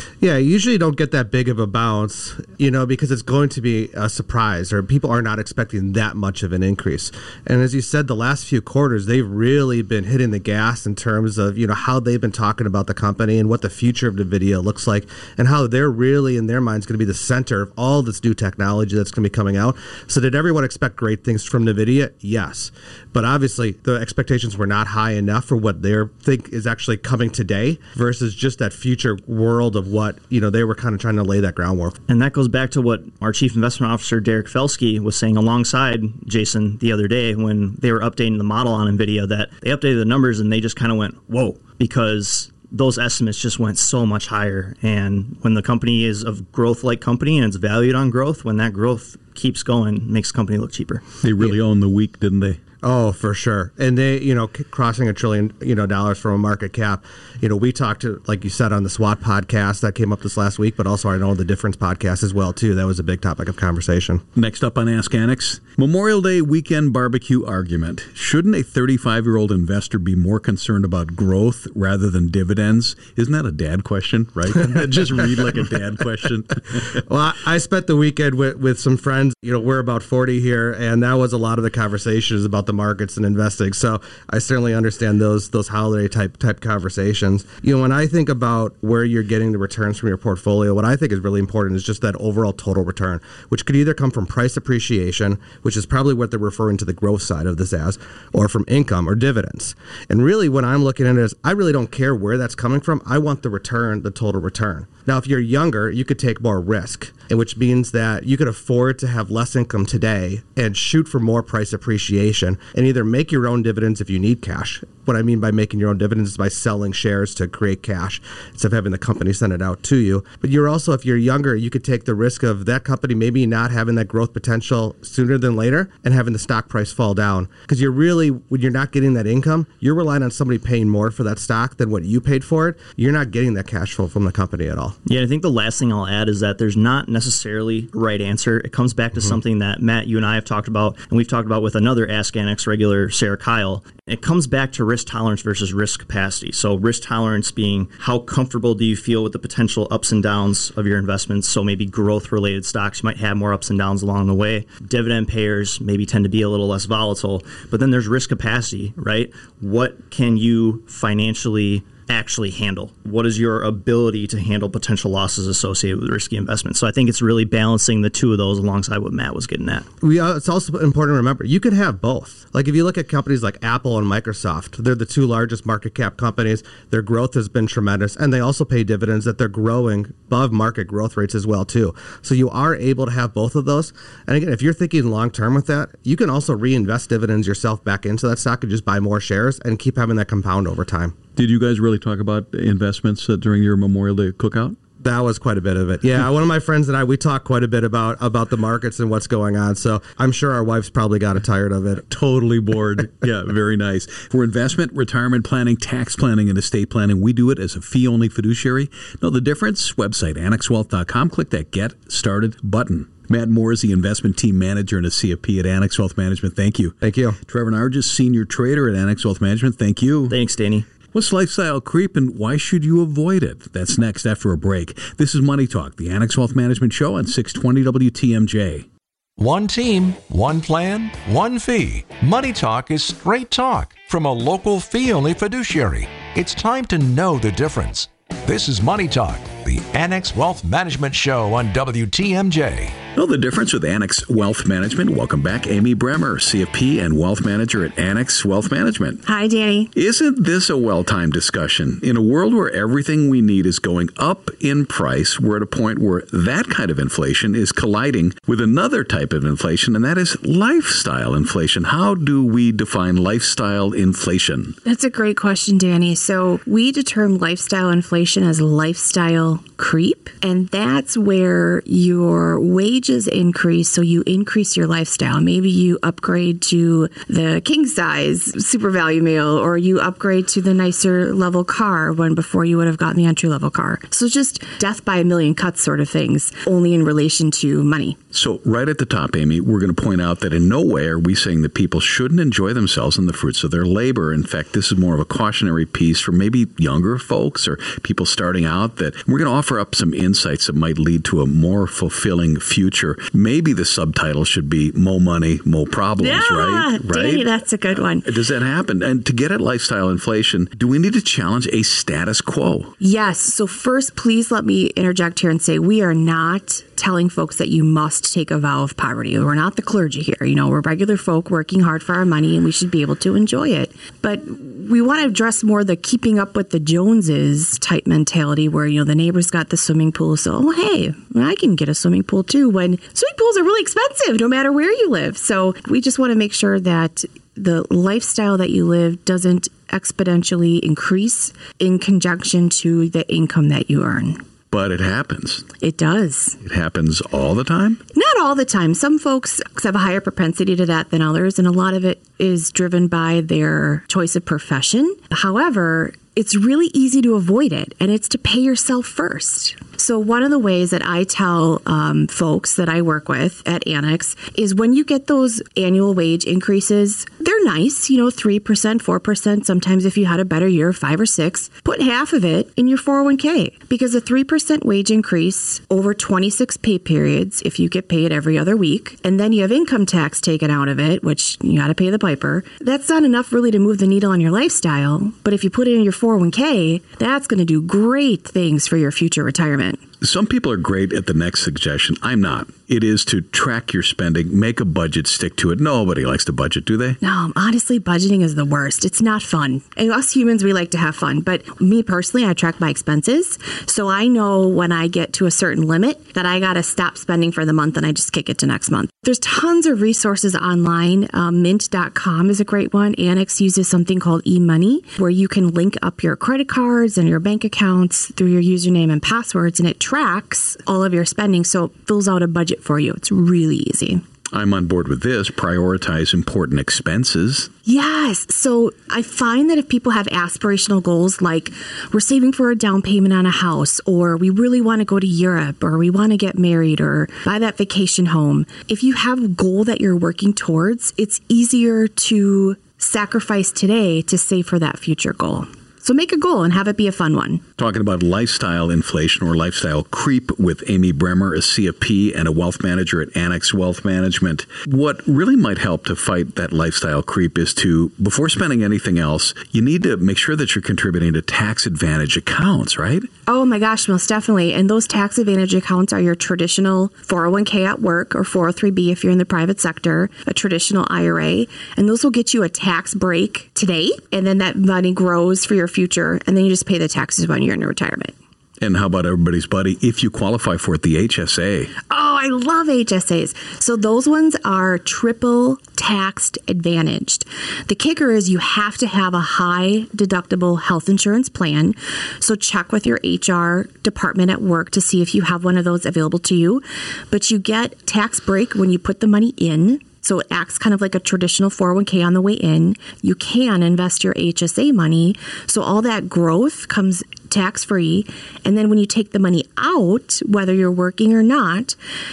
yeah, you usually don't get that big of a bounce, you know, because it's going to be a surprise or people are not expecting that much of an increase. And as you said, the last few quarters, they've really been hitting the gas in terms of, you know, how they've been talking about the company and what the future of NVIDIA looks like and how they're really, in their minds, going to be the center of all this new technology that's going to be coming out. So, did everyone expect great things from NVIDIA? Yes. But obviously, the expectations were not high enough for what they think is actually coming today versus just that future world of what you know they were kind of trying to lay that groundwork. And that goes back to what our chief investment officer Derek Felske was saying alongside Jason the other day when they were updating the model on Nvidia. That they updated the numbers and they just kind of went whoa because those estimates just went so much higher. And when the company is a growth like company and it's valued on growth, when that growth keeps going, makes the company look cheaper. They really yeah. own the week, didn't they? Oh, for sure. And they, you know, crossing a trillion, you know, dollars from a market cap. You know, we talked to, like you said, on the SWAT podcast that came up this last week, but also I know the Difference podcast as well too. That was a big topic of conversation. Next up on Ask Annex, Memorial Day weekend barbecue argument. Shouldn't a 35 year old investor be more concerned about growth rather than dividends? Isn't that a dad question, right? Just read like a dad question. well, I, I spent the weekend with, with some friends. You know, we're about 40 here, and that was a lot of the conversations about the markets and investing. So I certainly understand those those holiday type type conversations. You know, when I think about where you're getting the returns from your portfolio, what I think is really important is just that overall total return, which could either come from price appreciation, which is probably what they're referring to the growth side of this as, or from income or dividends. And really, what I'm looking at is I really don't care where that's coming from. I want the return, the total return. Now, if you're younger, you could take more risk, which means that you could afford to have less income today and shoot for more price appreciation and either make your own dividends if you need cash. What I mean by making your own dividends is by selling shares to create cash instead of having the company send it out to you. But you're also, if you're younger, you could take the risk of that company maybe not having that growth potential sooner than later and having the stock price fall down. Because you're really, when you're not getting that income, you're relying on somebody paying more for that stock than what you paid for it. You're not getting that cash flow from the company at all. Yeah, I think the last thing I'll add is that there's not necessarily a right answer. It comes back to mm-hmm. something that Matt, you and I have talked about, and we've talked about with another Ask Annex regular, Sarah Kyle. It comes back to risk tolerance versus risk capacity. So, risk tolerance being how comfortable do you feel with the potential ups and downs of your investments? So, maybe growth related stocks, you might have more ups and downs along the way. Dividend payers maybe tend to be a little less volatile. But then there's risk capacity, right? What can you financially actually handle? What is your ability to handle potential losses associated with risky investments? So I think it's really balancing the two of those alongside what Matt was getting at. We, uh, it's also important to remember you could have both. Like if you look at companies like Apple and Microsoft, they're the two largest market cap companies. Their growth has been tremendous, and they also pay dividends that they're growing above market growth rates as well too. So you are able to have both of those. And again, if you're thinking long term with that, you can also reinvest dividends yourself back into that stock and just buy more shares and keep having that compound over time. Did you guys really talk about investments uh, during your Memorial Day cookout? That was quite a bit of it. Yeah, one of my friends and I we talk quite a bit about about the markets and what's going on. So I'm sure our wives probably got tired of it. Totally bored. yeah, very nice. For investment, retirement planning, tax planning, and estate planning, we do it as a fee only fiduciary. Know the difference? Website annexwealth.com. Click that Get Started button. Matt Moore is the investment team manager and a CFP at Annex Wealth Management. Thank you. Thank you. Trevor Nargis, senior trader at Annex Wealth Management. Thank you. Thanks, Danny. What's lifestyle creep and why should you avoid it? That's next after a break. This is Money Talk, the Annex Wealth Management Show on 620 WTMJ. One team, one plan, one fee. Money Talk is straight talk from a local fee only fiduciary. It's time to know the difference. This is Money Talk, the Annex Wealth Management Show on WTMJ. Know the difference with Annex Wealth Management? Welcome back, Amy Bremer, CFP and Wealth Manager at Annex Wealth Management. Hi, Danny. Isn't this a well timed discussion? In a world where everything we need is going up in price, we're at a point where that kind of inflation is colliding with another type of inflation, and that is lifestyle inflation. How do we define lifestyle inflation? That's a great question, Danny. So, we determine lifestyle inflation as lifestyle creep, and that's where your wages increase, so you increase your lifestyle. Maybe you upgrade to the king size super value meal, or you upgrade to the nicer level car when before you would have gotten the entry level car. So just death by a million cuts sort of things, only in relation to money. So, right at the top, Amy, we're going to point out that in no way are we saying that people shouldn't enjoy themselves and the fruits of their labor. In fact, this is more of a cautionary piece for maybe younger folks or people starting out that we're going to offer up some insights that might lead to a more fulfilling future. Maybe the subtitle should be More Money, More Problems, yeah, right? Right. that's a good one. Uh, does that happen? And to get at lifestyle inflation, do we need to challenge a status quo? Yes. So, first, please let me interject here and say we are not telling folks that you must take a vow of poverty. We're not the clergy here. You know, we're regular folk working hard for our money and we should be able to enjoy it. But we want to address more the keeping up with the Joneses type mentality where, you know, the neighbor's got the swimming pool. So, oh, hey, I can get a swimming pool too when swimming pools are really expensive no matter where you live. So we just want to make sure that the lifestyle that you live doesn't exponentially increase in conjunction to the income that you earn but it happens. It does. It happens all the time? Not all the time. Some folks have a higher propensity to that than others, and a lot of it is driven by their choice of profession. However, it's really easy to avoid it, and it's to pay yourself first. So, one of the ways that I tell um, folks that I work with at Annex is when you get those annual wage increases, they're nice, you know, 3%, 4%. Sometimes, if you had a better year, five or six, put half of it in your 401k because a 3% wage increase over 26 pay periods, if you get paid every other week, and then you have income tax taken out of it, which you got to pay the piper, that's not enough really to move the needle on your lifestyle. But if you put it in your 401k, that's going to do great things for your future retirement that. Some people are great at the next suggestion. I'm not. It is to track your spending, make a budget, stick to it. Nobody likes to budget, do they? No, honestly, budgeting is the worst. It's not fun. And us humans, we like to have fun. But me personally, I track my expenses. So I know when I get to a certain limit that I got to stop spending for the month and I just kick it to next month. There's tons of resources online. Um, Mint.com is a great one. Annex uses something called eMoney where you can link up your credit cards and your bank accounts through your username and passwords and it tracks all of your spending. So it fills out a budget for you. It's really easy. I'm on board with this. Prioritize important expenses. Yes. So I find that if people have aspirational goals like we're saving for a down payment on a house, or we really want to go to Europe, or we want to get married, or buy that vacation home, if you have a goal that you're working towards, it's easier to sacrifice today to save for that future goal. So make a goal and have it be a fun one. Talking about lifestyle inflation or lifestyle creep with Amy Bremer, a CFP and a wealth manager at Annex Wealth Management. What really might help to fight that lifestyle creep is to, before spending anything else, you need to make sure that you're contributing to tax advantage accounts, right? Oh my gosh, most definitely. And those tax advantage accounts are your traditional 401k at work or 403b if you're in the private sector, a traditional IRA. And those will get you a tax break today. And then that money grows for your future, and then you just pay the taxes when you're in retirement. And how about everybody's buddy? If you qualify for it, the HSA. Oh, I love HSAs. So those ones are triple taxed advantaged. The kicker is you have to have a high deductible health insurance plan. So check with your HR department at work to see if you have one of those available to you. But you get tax break when you put the money in. So it acts kind of like a traditional 401k on the way in. You can invest your HSA money. So all that growth comes tax free. And then when you take the money out, whether you're working or not,